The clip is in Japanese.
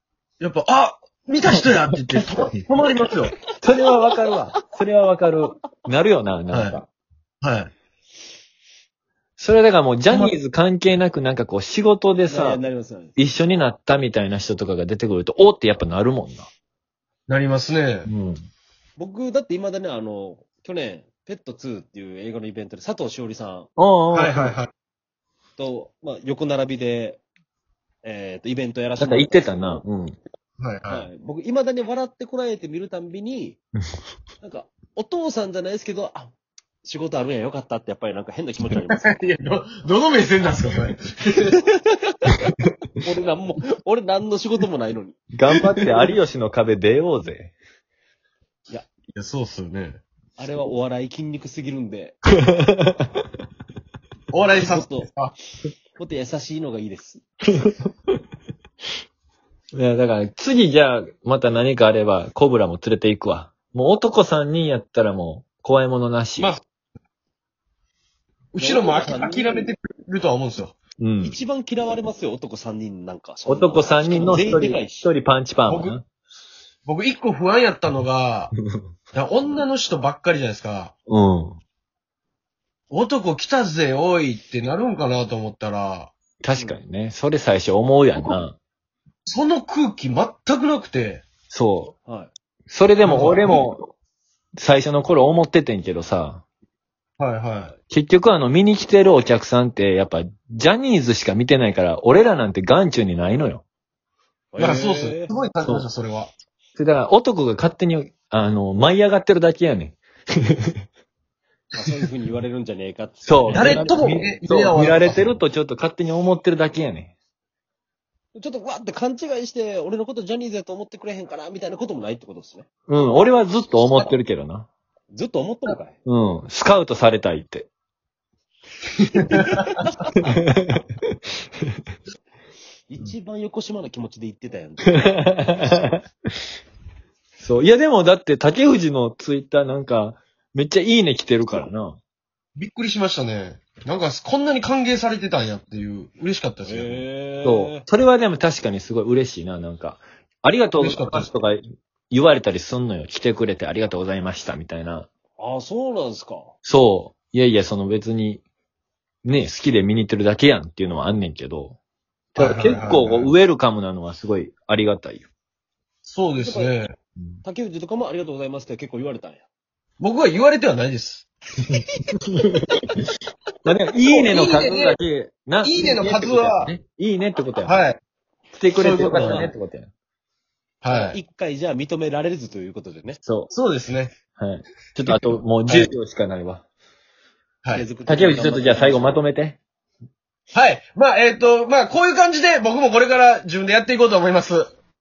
やっぱ、あ見た人やって言って、止ま止まりますよ。それはわかるわ。それはわかる。なるよな、なんか。はい。それだからもうジャニーズ関係なくなんかこう仕事でなさ、なりますよね。一緒になったみたいな人とかが出てくると、おーってやっぱなるもんな。なりますね。うん。僕、だって未だね、あの、去年、ペット2っていう映画のイベントで、佐藤しおりさんおーおーはいはいはい。と、まあ、横並びで、えっ、と、イベントやらせなてんから言もっったてたな。。うん。はいは。はいい。僕、未だに笑ってこられて見るたんびにうん、なんか、お父さんじゃないですけど、あ、仕事あるんや、よかったって、やっぱりなんか変な気持ちになります。 いや、ど、どの目線なんですか、これ。俺なんも、俺なんの仕事もないのに。頑張って有吉の壁出ようぜ。いや、そうっすよね。あれはお笑い筋肉すぎるんで、お笑いさんもっ。とあ、もっと優しいのがいいです。いや、だから次じゃあまた何かあればコブラも連れて行くわ。もう男3人やったらもう怖いものなし。まあ後ろもあき諦めてくるとは思うんですよ。うん。一番嫌われますよ、男3人なんか。そんな男3人の全員1でか人、いし一人パンチパーマな。僕一個不安やったのが、いや女の人ばっかりじゃないですか。 うん。男来たぜ、おいってなるんかなと思ったら、確かにね。それ最初思うやんな。その空気全くなくて、そはう。それでも俺も、最初の頃思っててんけどさ、はいは結局あの見に来てるお客さんってやっぱジャニーズしか見てないから、俺らなんて眼中にないのよ。い。い。いや、そうっす。へすーごい感じました、それは。それだから男が勝手に、あの、舞い上がってるだけやねん。まあそういうふうに言われるんじゃねえかって。そう。誰とも見れそう見れ合わなかった見られてるとちょっと勝手に思ってるだけやねちょっとわーって勘違いして、俺のことジャニーズやと思ってくれへんかな、みたいなこともないってことですね。ん。うん。俺はずっと思ってるけどな。ずっと思ったのかい。うん。スカウトされたいって。一番横島な気持ちで言ってた やん。 そう。いやでもだって竹藤のツイッターなんか、めっちゃいいね来てるからな。びっくりしましたね。なんか、こんなに歓迎されてたんやっていう、嬉しかったですけど、へそう。それはでも確かにすごい嬉しいな、なんか。ありがとうございますとか言われたりすんのよ。来てくれてありがとうございました、みたいな。ああ、そうなんですか。そう。いやいや、その別に、ね、好きで見に行ってるだけやんっていうのはあんねんけど。だから結構こうウェルカムなのはすごいありがたいよ。そうですね。竹内とかもありがとうございますって結構言われたんや。僕は言われてはないです。まあでも、いいねの数だけ、な、いいねの数は、いいねってことやん。はい。来てくれてよかったねってことやん。はい。一回じゃあ認められずということでね。そそうですね。う。はい。ちょっとあともう10秒しかないわ。はい継。続的に竹内ちょっとじゃあ最後まとめ て。はい。まあ、えっ、と、まあ、こういう感じで僕もこれから自分でやっていこうと思います。